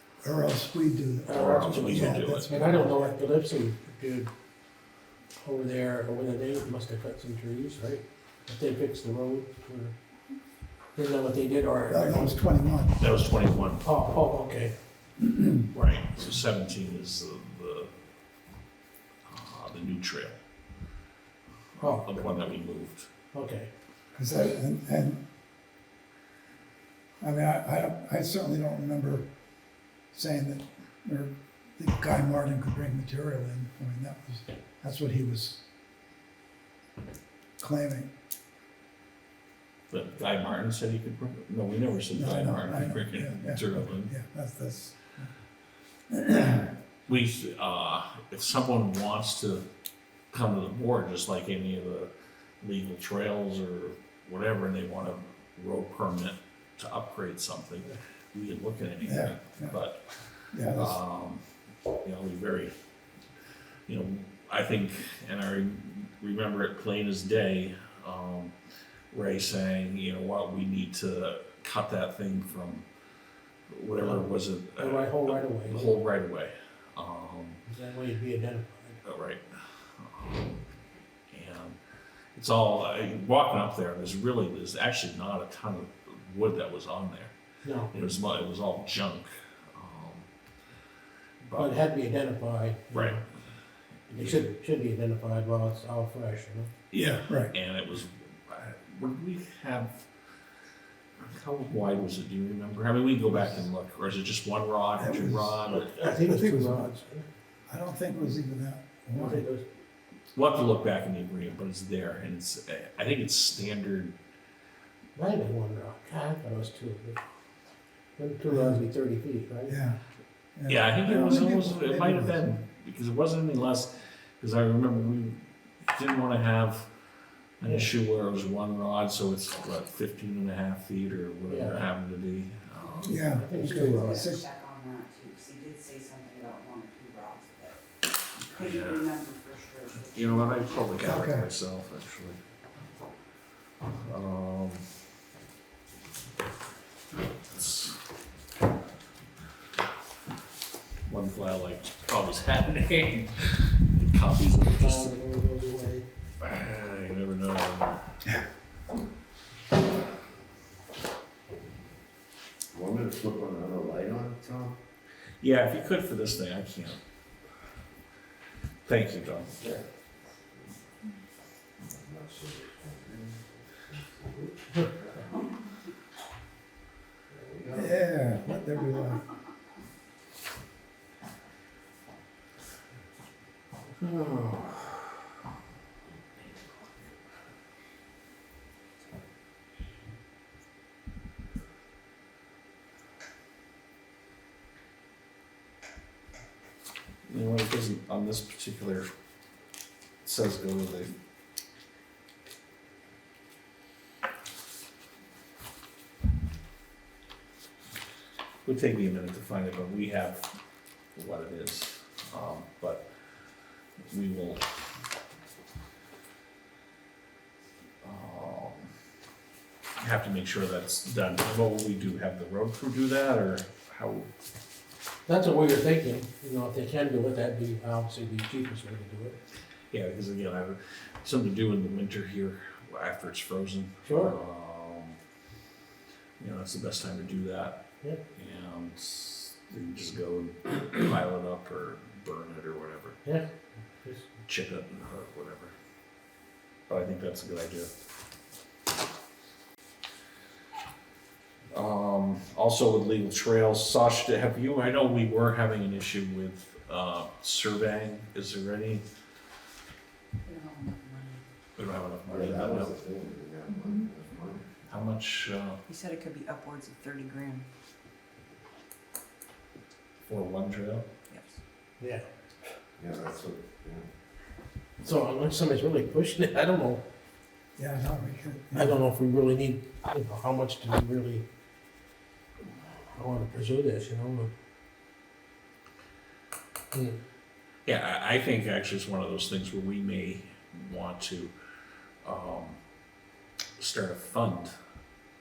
or else we do. it. Or else we Yeah, do it. that's what And I don't know if the Lipson dude over there, over there, they must have cut some trees, right? If they fixed the road, or, isn't that what they did, or? No, that was twenty-one. That was twenty-one, Oh, oh, okay, right, so seventeen is the, the, uh, the new trail, oh, the one that we moved. okay. Cause I, and, and, I mean, I, I, don't- I certainly don't remember saying that, or that Guy Martin could bring material in. I mean, that was, that's what he was claiming. But Guy Martin said he could bring, it. no, we never said No, I Guy know, Martin I know, could bring yeah, it yeah. material in. Yeah, that's, that's, We, uh, if someone wants to come to the board, just like any of the legal trails or whatever, and they want a road permit to upgrade something, we can look at anything, Yeah, yeah. but yeah, that's, Um, you know, we very, you know, I think, and I re- remember it plain as day, um, Ray saying, you know, what, we need to cut that thing from whatever it was it. The right whole right The away. whole right of way, um, that way it'd be identified. uh, right. Um, And it's all, I- walking up there, there's really, there's actually not a ton of wood that was on there. No, It was, mu- it was all junk. um, but it had to be identified. you Right. know. It should, should be identified while it's all fresh, you know? Yeah. right. And it was, uh, would we have, how wide was it, do you remember? I mean, we can go back and look, or is it just one rod, or It two was- rod? or- I think it's I think it two was- rods. I don't think it was even that I don't wide. think it was- We'll have to look back in the agreement, but it's there, and it's, uh, I think it's standard, Might have been one rod, God, I thought it was two. but- Them two rods would be thirty feet, right? Yeah. yeah, I think it Yeah, was, maybe almost- maybe it might have was. been, because it wasn't any less, because I remember we didn't wanna have an Yeah. issue where it was one rod, so it's, what, fifteen and a half feet, or whatever it Yeah. happened to be. Um, I Yeah. think it's okay, two well, rods. it's- Check on that too, 'cause he did say something about one or two rods, but I couldn't remember for sure. You know what, I probably got it Okay. myself, actually. Um. it's- One file I always had in hand, copies of it, just, Um, it goes away. Ah, you never know. Want me to flip another light on, Tom? Yeah, if you could for this thing, I can't. Thank you, Don. Yeah, let there be light. You know, it doesn't, on this particular, it says go with the. Would take me a minute to find it, but we have what it is, um, but we will. um, Have to make sure that's done, will we do have the road crew do that, or how, That's what we were thinking, you know, if they can do it, that'd be obviously the cheapest way to do it. Yeah, because again, I have something to do in the winter here after it's frozen. Sure. Um, you know, that's the best time to do that. Yeah. And s- you can just go and pile it up or burn it or whatever, Yeah. Just- chip it and or whatever. But I think that's a good idea. Um, also with legal trails, Sasha, have you, I know we were having an issue with, uh, surveying. Is there any, we don't have enough money. Yeah, that no. was the thing, we got one, that's mine. How much uh, He said it could be upwards of thirty grand. for one trail? Yes. Yeah, Yeah, that's what, yeah. so unless somebody's really pushing it, I don't know, Yeah, no, we could. I don't know if we really need, you know, how much do we really I wanna pursue this, you know, but. Hmm, Yeah, I, I think actually it's one of those things where we may want to um, start a fund,